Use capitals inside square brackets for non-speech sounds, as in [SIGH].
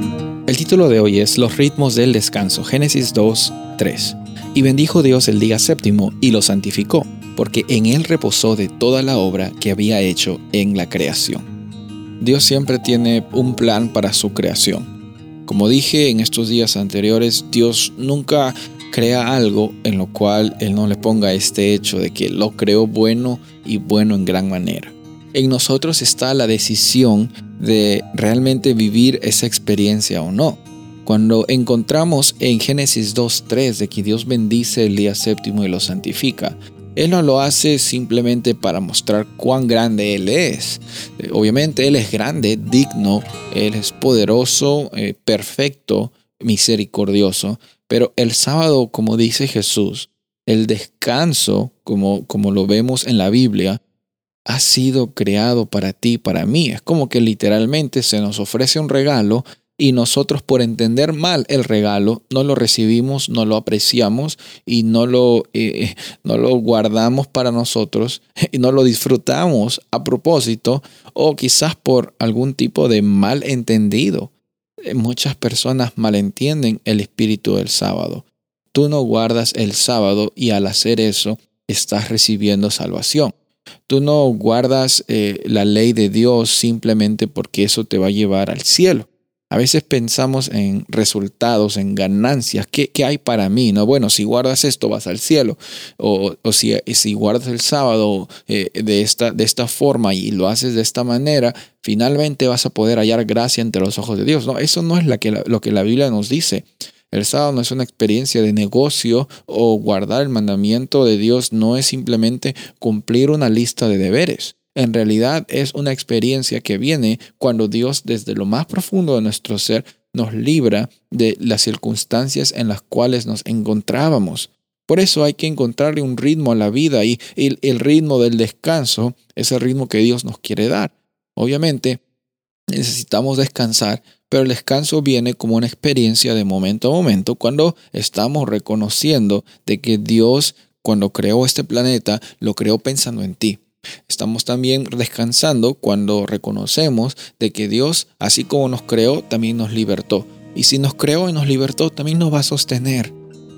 El título de hoy es Los ritmos del descanso, Génesis 2, 3. Y bendijo Dios el día séptimo y lo santificó, porque en él reposó de toda la obra que había hecho en la creación. Dios siempre tiene un plan para su creación. Como dije en estos días anteriores, Dios nunca crea algo en lo cual Él no le ponga este hecho de que lo creó bueno y bueno en gran manera. En nosotros está la decisión de realmente vivir esa experiencia o no. Cuando encontramos en Génesis 2.3 de que Dios bendice el día séptimo y lo santifica, Él no lo hace simplemente para mostrar cuán grande Él es. Eh, obviamente Él es grande, digno, Él es poderoso, eh, perfecto, misericordioso, pero el sábado, como dice Jesús, el descanso, como, como lo vemos en la Biblia, ha sido creado para ti, para mí. Es como que literalmente se nos ofrece un regalo y nosotros por entender mal el regalo no lo recibimos, no lo apreciamos y no lo, eh, [LAUGHS] no lo guardamos para nosotros [LAUGHS] y no lo disfrutamos a propósito o quizás por algún tipo de mal entendido muchas personas malentienden el espíritu del sábado. Tú no guardas el sábado y al hacer eso estás recibiendo salvación. Tú no guardas eh, la ley de Dios simplemente porque eso te va a llevar al cielo. A veces pensamos en resultados, en ganancias. ¿Qué, hay para mí? No, bueno, si guardas esto vas al cielo. O, si, si, guardas el sábado eh, de, esta, de esta forma y lo haces de esta manera, finalmente vas a poder hallar gracia entre los ojos de Dios. No, eso no es que lo que la Biblia nos dice. El sábado no es una experiencia de negocio o guardar el mandamiento de Dios no es simplemente cumplir una lista de deberes. En realidad es una experiencia que viene cuando Dios desde lo más profundo de nuestro ser nos libra de las circunstancias en las cuales nos encontrábamos. Por eso hay que encontrarle un ritmo a la vida y el, el ritmo del descanso es el ritmo que Dios nos quiere dar. Obviamente necesitamos descansar, pero el descanso viene como una experiencia de momento a momento cuando estamos reconociendo de que Dios cuando creó este planeta lo creó pensando en ti. Estamos también descansando cuando reconocemos de que Dios, así como nos creó, también nos libertó. Y si nos creó y nos libertó, también nos va a sostener.